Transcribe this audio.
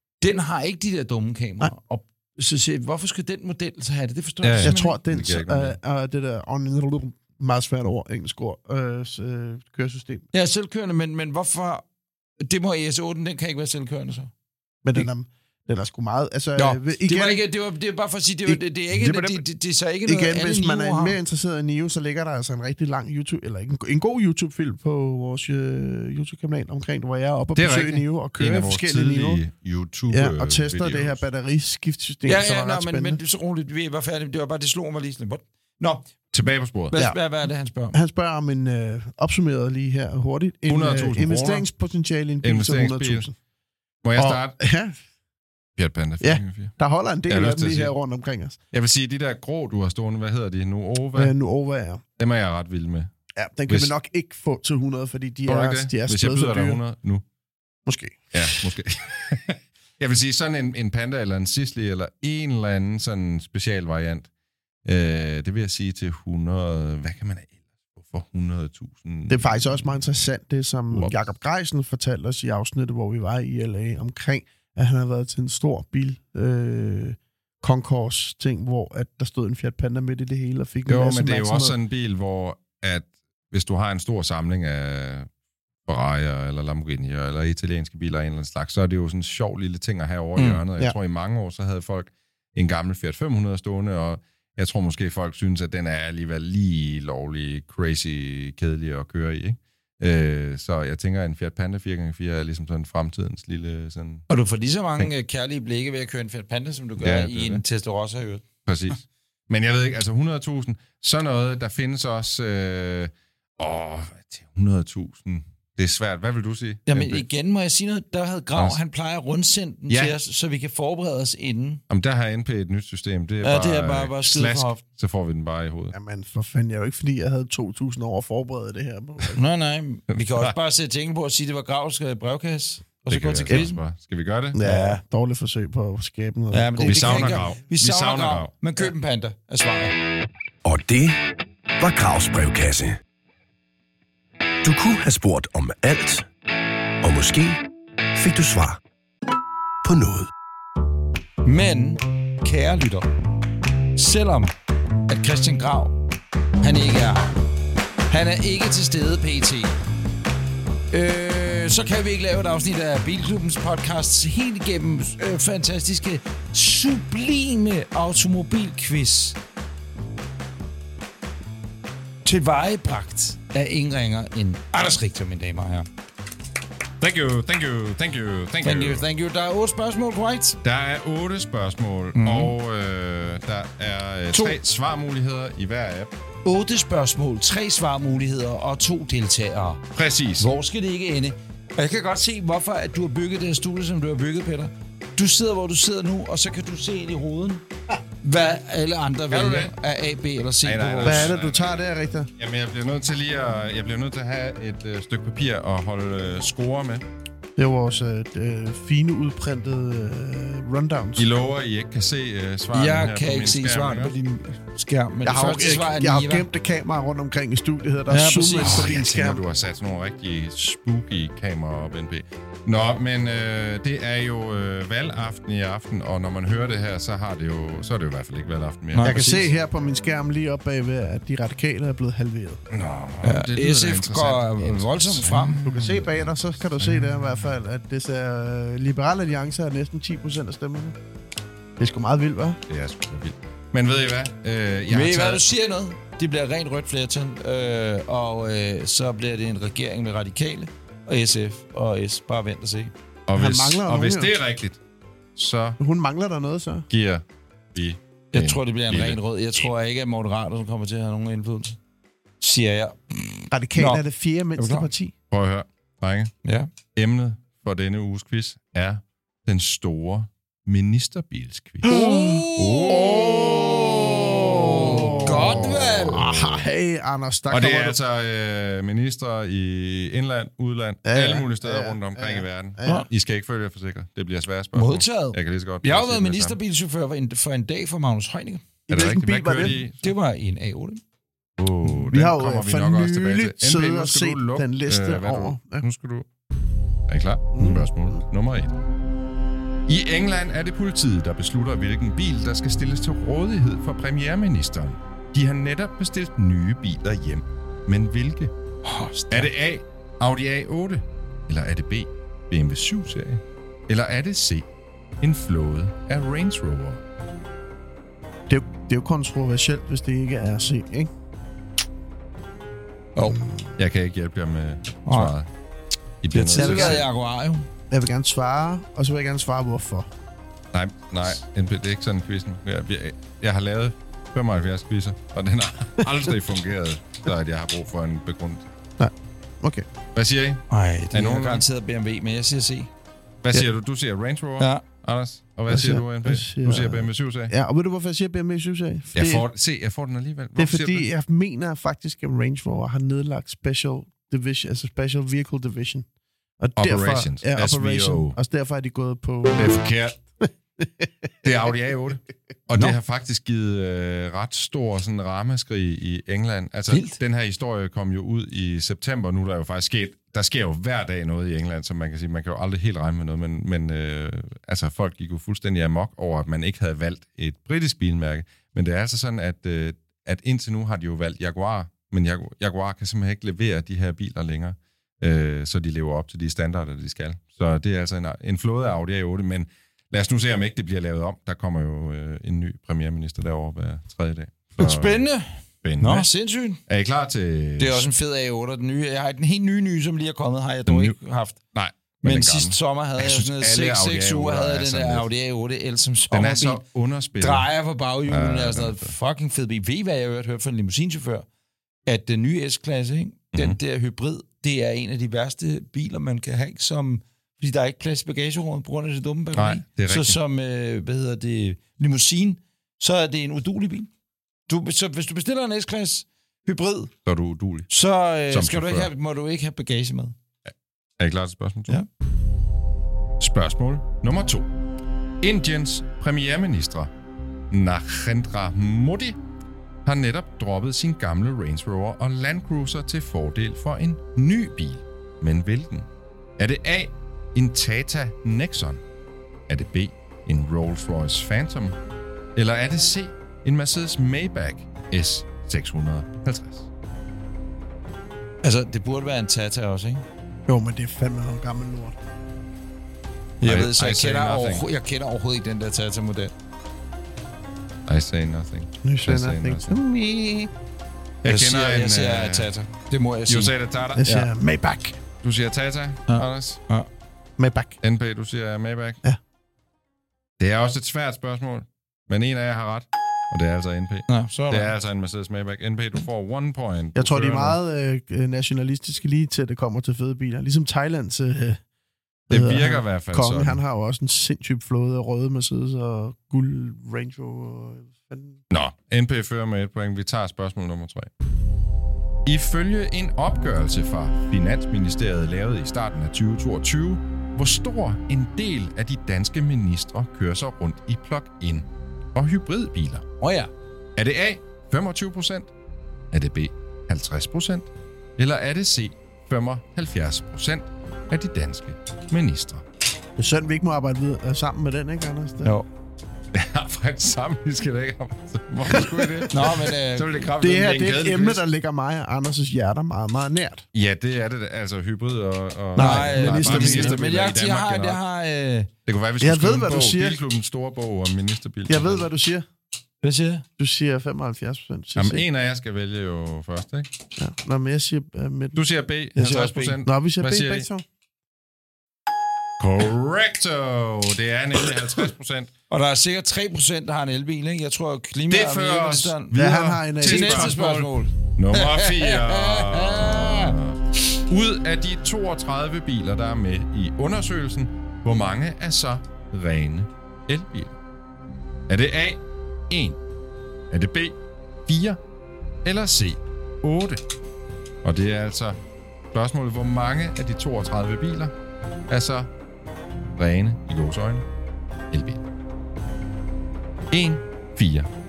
Den har ikke de der dumme kameraer. Og så siger jeg, hvorfor skal den model så have det? Det forstår Ja, jeg ja. Jeg tror, ikke. den Det er, er det der on, meget svært ord, engelsk ord, øh, øh, køresystem. Er selvkørende, men, men hvorfor... Det må ES8, den kan ikke være selvkørende så. Men den er, den er sgu meget... Altså, Nå, øh, igen, det var ikke, det var, det var bare for at sige, det, var, det, det er ikke, Det det, det, det, det, er så ikke noget, igen hvis man er har. mere interesseret i NIO, så ligger der altså en rigtig lang YouTube, eller en, en god YouTube-film på vores øh, YouTube-kanal omkring, hvor jeg er oppe og er besøger. NIO og En kører forskellige tidlige YouTube Ja, og tester det her videos. batteriskiftsystem, Ja, som ja, er nej, ret men, spændende. men det er så roligt, vi var færdige. Det var bare, det slog mig lige sådan. What? Nå, Tilbage på sporet. hvad, Ja. ja. hvad, hvad er det, han spørger om? Han spørger om en øh, opsummeret lige her hurtigt. En 100.000 øh, kroner. investeringspotentiale i en bil til Investeringsbil. 100.000. Må jeg Og- starte? Ja, Fiat Panda Ja. 404. der holder en del af dem lige her rundt omkring os. Jeg vil sige, de der grå, du har stående, hvad hedder de? Nuova? Øh, nu over er Dem er jeg ret vild med. Ja, den kan Hvis- vi nok ikke få til 100, fordi de du er, det? de er Hvis jeg byder dig dyre. 100 nu. Måske. Ja, måske. jeg vil sige, sådan en, en Panda eller en Sisley eller en eller anden sådan special variant, øh, det vil jeg sige til 100... Hvad kan man for 100.000? Det er faktisk også meget interessant, det som. Jakob Greisen fortalte os i afsnittet, hvor vi var i LA, omkring, at han har været til en stor bil øh, konkurs ting, hvor at der stod en Fiat Panda midt i det hele og fik en Jo, masse men det er jo også sådan en bil, hvor at hvis du har en stor samling af Ferrari eller Lamborghini eller italienske biler af en eller anden slags, så er det jo sådan en sjov lille ting at have over i Mm, hjørnet. Jeg ja. tror, i mange år, så havde folk en gammel Fiat 500 stående, og jeg tror måske, folk synes, at den er alligevel lige lovlig crazy kedelig at køre i. Ikke? Øh, så jeg tænker, at en Fiat Panda 4x4 er ligesom sådan fremtidens lille sådan... Og du får lige så mange øh, kærlige blikke ved at køre en Fiat Panda, som du gør Ja, i en det. Testarossa i. Præcis. Men jeg ved ikke, altså 100.000, sådan noget, der findes også... Øh, åh, til 100.000. Det er svært. Hvad vil du sige? Jamen Jamen, igen må jeg sige noget. Der havde Grav, Også. han plejer at rundsende den Ja. til os, så vi kan forberede os inden. Om der har NP et nyt system. Det er Ja, bare, det er bare- bare skide slask, så får vi den bare i hovedet. Jamen, for fanden, jeg er jo ikke, fordi jeg havde 2.000 år at forberede det her på. Nej, nej. Vi kan også bare sætte ting på og sige, at det var Gravs øh, brevkasse. Og så Det gå til vi quizzen. bare. Skal vi gøre det? Ja, dårligt forsøg på at skabe noget. Ja, men det, Vi det savner kan ikke- Grav. Vi Vi savner, savner Grav. Grav. Men køb en panda er svaret. Og det var Gravs brevkasse. Du kunne have spurgt om alt, og måske fik du svar på noget. Men, kære lytter, selvom at Christian Grav, han ikke er han er ikke til stede pt. Øh, så kan vi ikke lave et afsnit af Bilklubbens podcast helt igennem øh, fantastiske, sublime automobilquiz. Tilvejebragt af ingen ringer end Anders Richter, mine damer og herrer. Thank you, thank you, thank you, thank, Thank you, thank you. Der er otte spørgsmål, korrekt? Der er otte spørgsmål, mm. og øh, der er øh, To. tre svarmuligheder i hver app. Otte spørgsmål, tre svarmuligheder og to deltagere. Præcis. Hvor skal det ikke ende? Og jeg kan godt se, hvorfor at du har bygget det her studie, som du har bygget, Peter. Du sidder, hvor du sidder nu, og så kan du se ind i hovedet, hvad alle andre vælger det? af A, B eller C Nej, nej, nej. Hvad er det, du tager der, Rigtig? Jamen, jeg bliver nødt til lige at, jeg bliver nødt til at have et øh, stykke papir og holde øh, score med. Det er vores øh, øh, fine udprintede øh, rundowns. I lover, I ikke kan se øh, svarene her Jeg på kan min ikke se skærm, svaret på din skærm, men Jeg det har, første svar er jeg, jeg har gemt det kamera rundt omkring i studiet her. Der er Ja, ja, zoomet på din jeg tænker, skærm. du har sat sådan nogle rigtig spooky kameraer op, NP. Nå, men øh, det er jo øh, valgaften i aften, og når man hører det her, så, har det jo, så er det jo i hvert fald ikke valgaften mere. Nej. Jeg kan præcis. se her på min skærm lige op bagved, at de radikale er blevet halveret. Nå, Ja, det SF går voldsomt frem. Du kan se bag dig, så kan du se der i hvert fald, at det ser øh, Liberale Alliance er næsten 10 procent af stemmerne. Det er sgu meget vildt, hva'? Det er sgu vildt. Men ved I hvad? Øh, jeg Ved I hvad, taget... du siger noget? Det bliver rent rødt flertal, øh, og øh, så bliver det en regering med radikale og SF og S. Bare vent og se. Og Han hvis, mangler og nogen, hvis det er rigtigt, så Hun mangler der noget, så. giver vi... Jeg tror, det bliver en ren rød. Jeg tror ikke, at Moderaterne kommer til at have nogen indflydelse. Siger jeg. Radikale Nå. er det fjerde mindste parti. Prøv at høre, drenge. Ja. Emnet for denne uges quiz er den store ministerbilsquiz. Oh, godt valg. Hey, Anders, der Og det er du. altså øh, ministre i indland, udland, Ja, alle mulige steder Ja, rundt omkring Ja, i verden. Ja, ja. I skal ikke følge jer forsikret. Det bliver svære spørgsmål. Modtaget. Jeg kan lige så godt Jeg har været ministerbilchauffør for en, for en dag for Magnus Heunicke. Det Hvilken bil var det? de i? Det var i en A8. Oh, Vi har jo vi for nok også tilbage til. siddet og set lukke, den liste øh, over. Du, Ja. nu skal du... Er I klar? Mm. Spørgsmål nummer et. I England er det politiet, der beslutter, hvilken bil, der skal stilles til rådighed for premierministeren. De har netop bestilt nye biler hjem. Men hvilke? Oh, Er det A, Audi A8? Eller er det B, BMW 7-serie? Eller er det C, en flåde af Range Rover? Det, er jo, det er jo kontroversielt, hvis det ikke er C, ikke? Oh. Jeg kan ikke hjælpe jer med svaret. I bliver nødt til har at jo. Jeg vil gerne svare, og så vil jeg gerne svare, hvorfor. Nej, nej, NP, det er ikke sådan quizzen. Jeg, jeg, jeg har lavet 75 quizzer, og den har aldrig fungeret, så at jeg har brug for en begrundelse. Okay. Hvad siger I? Nej, det Er er nogen- nogen garanteret BMW, men jeg siger C. Hvad siger du? Du siger Range Rover, Ja. Anders? Og hvad Jeg siger siger- du, jeg siger- Du siger BMW 7 serie Ja, og ved du, hvorfor jeg siger BMW 7 serie? Jeg får, se, jeg får den alligevel. Det er Hvorfor siger du fordi, jeg mener faktisk, at Range Rover har nedlagt Special Division, altså Special Vehicle Division. Og Operations, Derfor, ja, SVO. Operation. Og derfor er de gået på... Det er forkert. Det er Audi A8. Og det har faktisk givet øh, ret stor sådan ramaskrig i England. Altså, Vildt. den her historie kom jo ud i september. Nu er der jo faktisk sket... Der sker jo hver dag noget i England, som man kan sige. Man kan jo aldrig helt regne med noget, men, men øh, altså, folk gik jo fuldstændig amok over, at man ikke havde valgt et britisk bilmærke. Men det er altså sådan, at, øh, at indtil nu har de jo valgt Jaguar, men Jagu- Jaguar kan simpelthen ikke levere de her biler længere, øh, så de lever op til de standarder, de skal. Så det er altså en, en flåde af Audi A8, men lad os nu se, om ikke det bliver lavet om. Der kommer jo øh, en ny premierminister derover hver tredje dag. Så, Spændende. spændende. Nå, sindssygt. Er I klar til... Det er også en fed A8. Den nye, jeg har den helt nye nye, som lige er kommet, har jeg dog ikke haft. Nej, Men, men sidste sommer havde Jeg jeg, sådan alle noget 6, Audi 6 uger, A8'er havde jeg den sådan der Audi A8 el som Den er sommerbil. så underspillet. Drejer på baghjulen, Ja, ja, er sådan den noget fucking fed bil. Ved I, hvad jeg har hørt, hørt fra en limousinechauffør? At den nye S-klasse, ikke? den Mhm. der hybrid, det er en af de værste biler, man kan have, som, fordi der er ikke plads i bagagerummet på grund af det dumme batteri. Nej, det er Så rigtigt. som, øh, hvad hedder det, limousin, så er det en udulig bil. Du, så hvis du bestiller en S-klasse hybrid, Så er du udulig. så øh, Som skal du ikke have, må du ikke have bagage med. Er I klar til spørgsmål 2? Ja. Spørgsmål nummer 2. Indiens premierminister Narendra Modi har netop droppet sin gamle Range Rover og Land Cruiser til fordel for en ny bil. Men hvilken? Er det A. En Tata Nexon? Er det B. En Rolls-Royce Phantom? Eller er det C. En Mercedes Maybach S650? Altså, det burde være en Tata også, ikke? Jo, men det er fandme noget gammel lort. Jeg I- ved, så I jeg say kender, overho- jeg kender overhovedet ikke den der Tata-model. I say nothing. Nu I siger say jeg nothing. nothing. Jeg, Jeg, siger, kender en... jeg siger øh, Tata. Det må jeg You sige. say the Tata? Jeg siger Maybach. Du siger Tata, Ja. ja. Anders. Med back. NP, du siger Maybach. Ja. Det er også et svært spørgsmål, men en af jer har ret, og det er altså NP. Nå, så er Det der. er altså en Mercedes Maybach. NP, du får one point. Jeg tror, de er meget øh, nationalistiske lige til, at det kommer til fede biler. Ligesom Thailands... Øh, Det virker han? i hvert fald Kongen, sådan. han har jo også en sindssyg flåde af røde Mercedes og guld Range Rover. og fanden. Nå, NP fører med et point. Vi tager spørgsmål nummer tre. Ifølge en opgørelse fra Finansministeriet lavet i starten af 2022, hvor stor en del af de danske ministre kører sig rundt i plug-in og hybridbiler? Åh oh, ja. Er det A, 25 procent? Er det B, 50 procent? Eller er det C, 75 procent af de danske ministre? Det er synd, vi ikke må arbejde videre, sammen med den, ikke, Anders? Jo. Ja, faktisk sammen, vi skal da ikke om. Hvorfor skulle det? Nå, men... Øh, Så det det her det er et emne, der ligger mig og Anders' hjerter meget, meget nært. Ja, det er det. Altså hybrid og... og Nej, bare ministerbiler. ministerbiler men jeg, jeg har, jeg har... Øh, Det kunne være, vi skulle Jeg ved, en hvad du siger. Bilklubbens store bog om ministerbil. Jeg ved, hvad du siger. hvad siger jeg? Du siger 75 procent. Jamen, en af jer skal vælge jo først, ikke? Ja. Nå, men jeg siger... Uh, med Du siger B, siger 50 også B. procent. Nå, vi siger Hvad B siger begge to. Correcto! Det er nemlig 50 procent. Og der er sikkert 3 procent, der har en elbil, ikke? Jeg tror, klima Det og fører os miljøministeren- Ja, han har en, Til næste spørgsmål. Nummer 4. Ud af de 32 biler, der er med i undersøgelsen, hvor mange er så rene elbiler? Er det A, 1? Er det B, 4? Eller C, 8? Og det er altså spørgsmålet, hvor mange af de 32 biler er så rene i gåsøjne elbiler? 1, 4